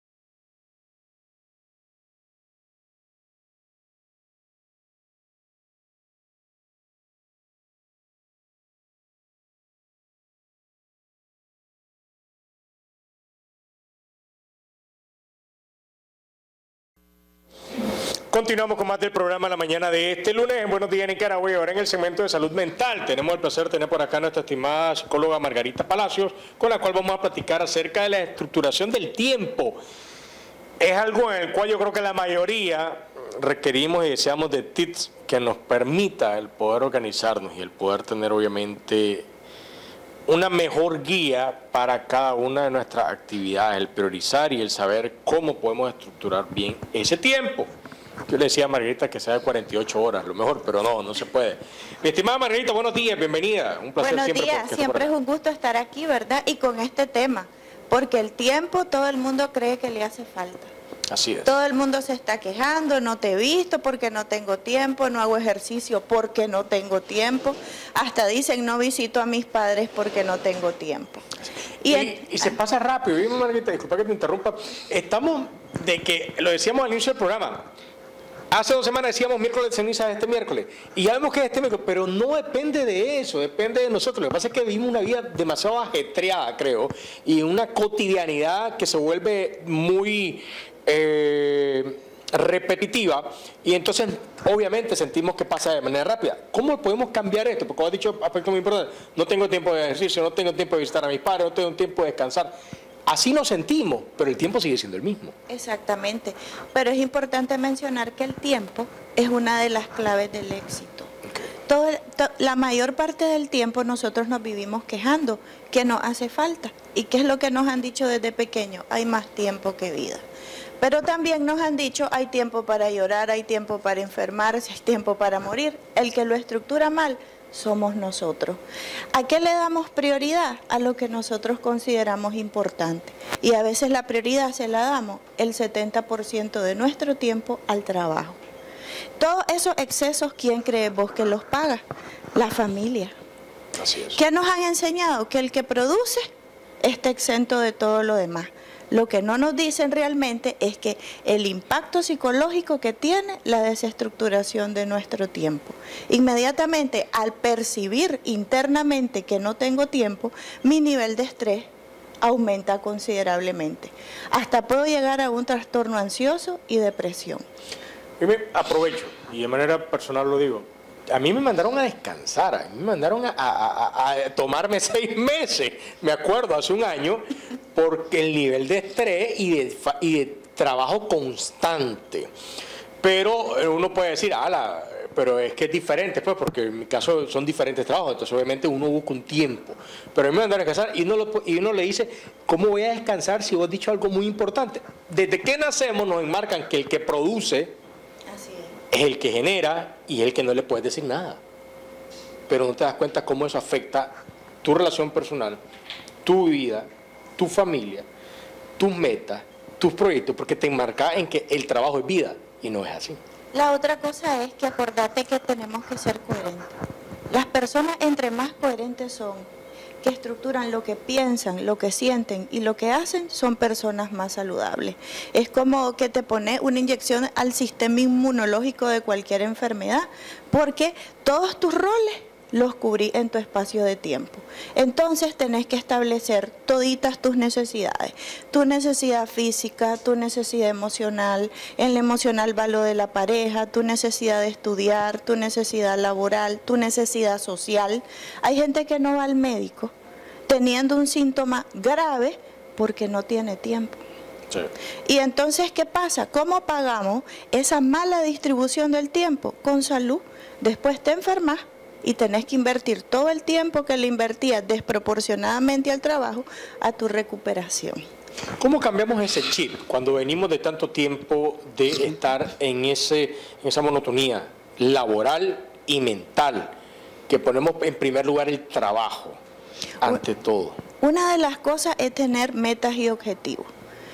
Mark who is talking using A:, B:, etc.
A: Continuamos con más del programa la mañana de este lunes en Buenos Días Nicaragua y ahora en el segmento de salud mental. Tenemos el placer de tener por acá a nuestra estimada psicóloga Margarita Palacios, con la cual vamos a platicar acerca de la estructuración del tiempo. Es algo en el cual yo creo que la mayoría requerimos y deseamos de tips que nos permita el poder organizarnos y el poder tener obviamente una mejor guía para cada una de nuestras actividades, el priorizar y el saber cómo podemos estructurar bien ese tiempo. Yo le decía a Margarita que sea de 48 horas, lo mejor, pero no, no se puede. Mi estimada Margarita, buenos días, bienvenida.
B: Un placer buenos días, siempre es un gusto estar aquí, ¿verdad? Y con este tema, porque el tiempo todo el mundo cree que le hace falta.
A: Así es.
B: Todo el mundo se está quejando, no te he visto porque no tengo tiempo, no hago ejercicio porque no tengo tiempo. Hasta dicen no visito a mis padres porque no tengo tiempo.
A: Y, se pasa rápido. Margarita, disculpa que te interrumpa. Estamos de que, lo decíamos al inicio del programa, Hace dos semanas decíamos miércoles de ceniza este miércoles. Y ya vemos que es este miércoles, pero no depende de eso, depende de nosotros. Lo que pasa es que vivimos una vida demasiado ajetreada, creo, y una cotidianidad que se vuelve muy eh, repetitiva. Y entonces, obviamente, sentimos que pasa de manera rápida. ¿Cómo podemos cambiar esto? Porque como has dicho aspecto muy importante, no tengo tiempo de ejercicio, no tengo tiempo de visitar a mis padres, no tengo tiempo de descansar. Así nos sentimos, pero el tiempo sigue siendo el mismo.
B: Exactamente. Pero es importante mencionar que el tiempo es una de las claves del éxito. la mayor parte del tiempo nosotros nos vivimos quejando que nos hace falta. ¿Y qué es lo que nos han dicho desde pequeño? Hay más tiempo que vida. Pero también nos han dicho hay tiempo para llorar, hay tiempo para enfermarse, hay tiempo para morir. El que lo estructura mal somos nosotros. ¿A qué le damos prioridad? A lo que nosotros consideramos importante. Y a veces la prioridad se la damos el 70% de nuestro tiempo al trabajo. Todos esos excesos, ¿quién cree vos que los paga? La familia.
A: Así es.
B: ¿Qué nos han enseñado? Que el que produce está exento de todo lo demás. Lo que no nos dicen realmente es que el impacto psicológico que tiene la desestructuración de nuestro tiempo. Inmediatamente, al percibir internamente que no tengo tiempo, mi nivel de estrés aumenta considerablemente. Hasta puedo llegar a un trastorno ansioso y depresión.
A: aprovecho, y de manera personal lo digo, a mí me mandaron a descansar, a mí me mandaron a, tomarme seis meses, me acuerdo, hace un año, porque el nivel de estrés y de, y de trabajo constante. Pero eh, uno puede decir, ala, pero es que es diferente, pues, porque en mi caso son diferentes trabajos, entonces obviamente uno busca un tiempo. Pero a mí me mandaron a descansar y uno, y uno le dice, ¿cómo voy a descansar si vos has dicho algo muy importante? Desde que nacemos nos enmarcan que el que produce es el que genera y es el que no le puedes decir nada. Pero no te das cuenta cómo eso afecta tu relación personal, tu vida, tu familia, tus metas, tus proyectos, porque te enmarca en que el trabajo es vida y no es así.
B: La otra cosa es que acordate que tenemos que ser coherentes. Las personas entre más coherentes son, que estructuran lo que piensan, lo que sienten y lo que hacen son personas más saludables. Es como que te pone una inyección al sistema inmunológico de cualquier enfermedad, porque todos tus roles los cubrí en tu espacio de tiempo. Entonces tenés que establecer toditas tus necesidades. Tu necesidad física, tu necesidad emocional, en la emocional va lo de la pareja, tu necesidad de estudiar, tu necesidad laboral, tu necesidad social. Hay gente que no va al médico teniendo un síntoma grave porque no tiene tiempo. Y entonces, ¿qué pasa? ¿Cómo pagamos esa mala distribución del tiempo? Con salud. Después te enfermas y tenés que invertir todo el tiempo que le invertías desproporcionadamente al trabajo a tu recuperación.
A: ¿Cómo cambiamos ese chip cuando venimos de tanto tiempo de estar en, ese, en esa monotonía laboral y mental, que ponemos en primer lugar el trabajo ante todo?
B: Una de las cosas es tener metas y objetivos.